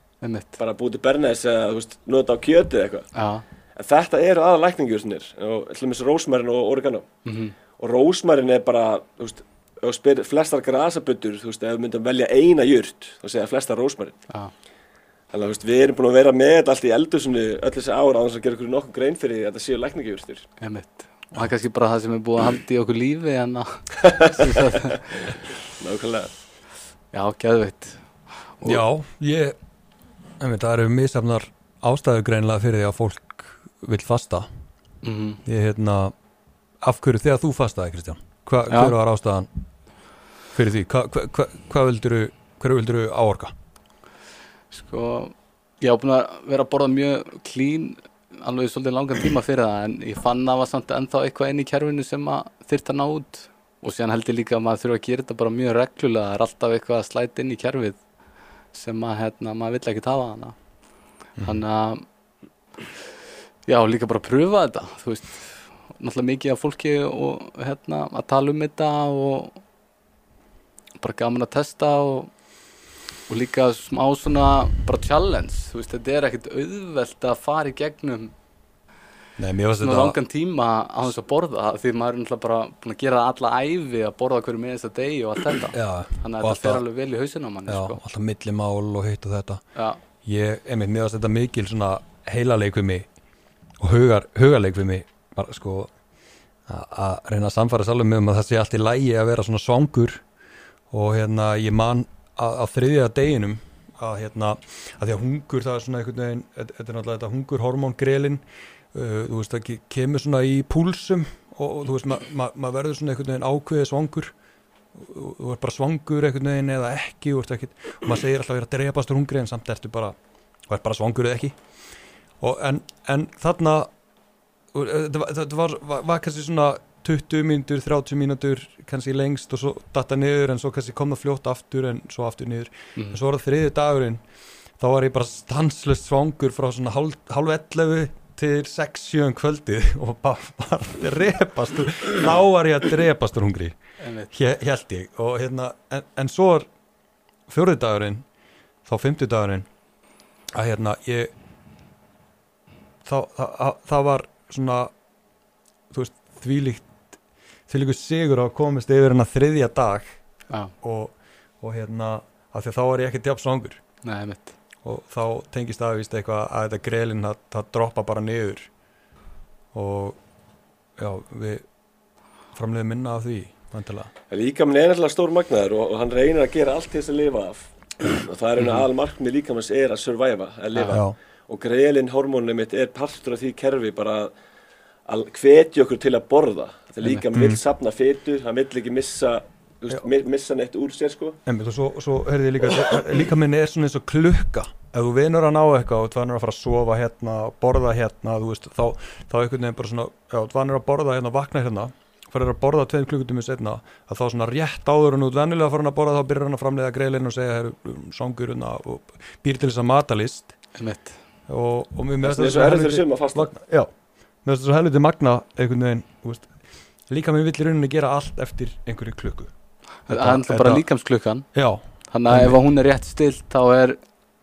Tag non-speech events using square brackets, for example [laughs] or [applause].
einmitt bara búið til bernes eða þú veist, nota á kjötið eitthvað Já, en þetta eru aða lækningjurtinir og til dæmis rósmarin og oregano mhm, og rósmarin er bara þú veist, ef þú spyr flestar grasabuttur þú veist, ef við myndum velja eina jurt þá segja flestar rósmarin já, þannig að þú veist, við erum búin að vera með þetta allt í eldusinu öll þessi ára á þess að gera okkur nokkuð grein fyrir því að þetta séu lækningjurtir einmitt Og það er kannski bara það sem er búið að halda í okkur lífi en að nákvæmlega Já, geðveitt Og- Já, ég einmitt, það eru misafnar ástæðu greinlega fyrir því að fólk vill fasta mhm ég hérna, af hverju þegar þú fastaði Kristján, hva, Já. hver var ástæðan fyrir því, hvað hva, hva, hva vilduru hverju vilduru áorka Sko, ég á búin að vera að borða mjög clean alveg svolítið langan tíma fyrir það en ég fann að það var samt ennþá eitthvað inn í kerfinu sem að þyrta ná út og síðan held ég líka að maður þurfa að gera þetta bara mjög reglulega, það er alltaf eitthvað að slæta inn í kerfið sem að hérna, maður vill ekki tafa hana þannig að já, líka bara pröfa þetta þú veist, náttúrulega mikið af fólki og hérna, að tala um þetta og bara gaman að testa og og líka smá svona bara challenge, þú veist, þetta er ekkit auðvelt að fara í gegnum Nei, mér varst svona þetta langan tíma á þess að borða því maður er náttúrulega bara búin að gera það alla æfi að borða hverju með þess að degi og allt þetta já, þannig og að þetta fer alltaf- alveg vel í hausinn á manni já, sko. alltaf millimál og hitt og þetta já, ég, einmitt, mér varst þetta mikil svona heilaleik við mig og hugar, hugarleik við mig bara sko a- að reyna að samfæra sálum með um að það sé allt í lægi að vera svona svangur og hérna ég man að, að þriðja deginum að hérna að því að hungur það er svona einhvern veginn þetta þetta er náttúrulega þetta hungur hormóngrelin uh, þú veist það ke- kemur svona í púlsum og, og þú veist ma- ma- maður verður svona einhvern veginn ákveðið svangur þú þú ert bara svangur einhvern veginn eða ekki, þú ert ekki og maður segir alltaf að vera að drepast úr hungri en samt ertu bara og ert bara svangur eða ekki og en, en þarna og, eh, þetta var, þetta var, var, var kannski svona 20 mínútur, 30 mínútur kannski lengst og svo datta niður en svo kannski kom það fljótt aftur en svo aftur niður Mhm. en svo var það þriði dagurinn þá var ég bara stanslust svangur frá svona hálf, hálf 11 til 6-7 um kvöldið [laughs] og bara, bara drepast úr- þá var ég að drepast úr hungri einmitt Hé- held ég og hérna, en, en svo er fjóriðdagurinn þá fimmtudagurinn að hérna ég þá, það, það- það var svona þú veist, þvílíkt þvílíkur sigur að komist yfir hérna þriðja dag já, og, og hérna af því að þá var ég ekki djáps svangur nei, einmitt og þá tengist það víst eitthvað að þetta grelin það, það droppa bara niður og já, við framleiðum minna af því, vantilega Líkaminn er náttúrulega stór magnaður og, og hann reynir að gera allt til þess að lifa af og það er einu aðal markmið líkamans er að surviva, að lifa Já. og greilin hormónum mitt er partur af því kerfi bara að hvetja okkur til að borða það er líka vil sapna fetu, hann vil ekki missa þú veist, mi- missa neitt úr sér sko Einmitt, og svo, svo heyrði ég líka [coughs] líka minn er svona eins og klukka ef þú vinur að ná eitthvað og þú vanur að fara að sofa hérna borða hérna, þú veist þá, þá einhvern veginn bara svona, já, þú vanur að borða hérna, vakna hérna, farir að borða tveim klukkutími setna, að þá svona rétt áður en út vennilega farin að borða, þá byrjar hann að framleiða greilin og segja, herru, songur hérna og býr til þess að matalist einmitt, og, og mér það er svo erður fyrir sum að fasta magna, já, mér finnst það svo helviti magna einhvern veginn, þú veist líka minn vill í rauninni gera allt eftir einhverju klukku það er náttúrulega bara líkamsklukkan já, þannig að ef að hún er rétt stilt þá er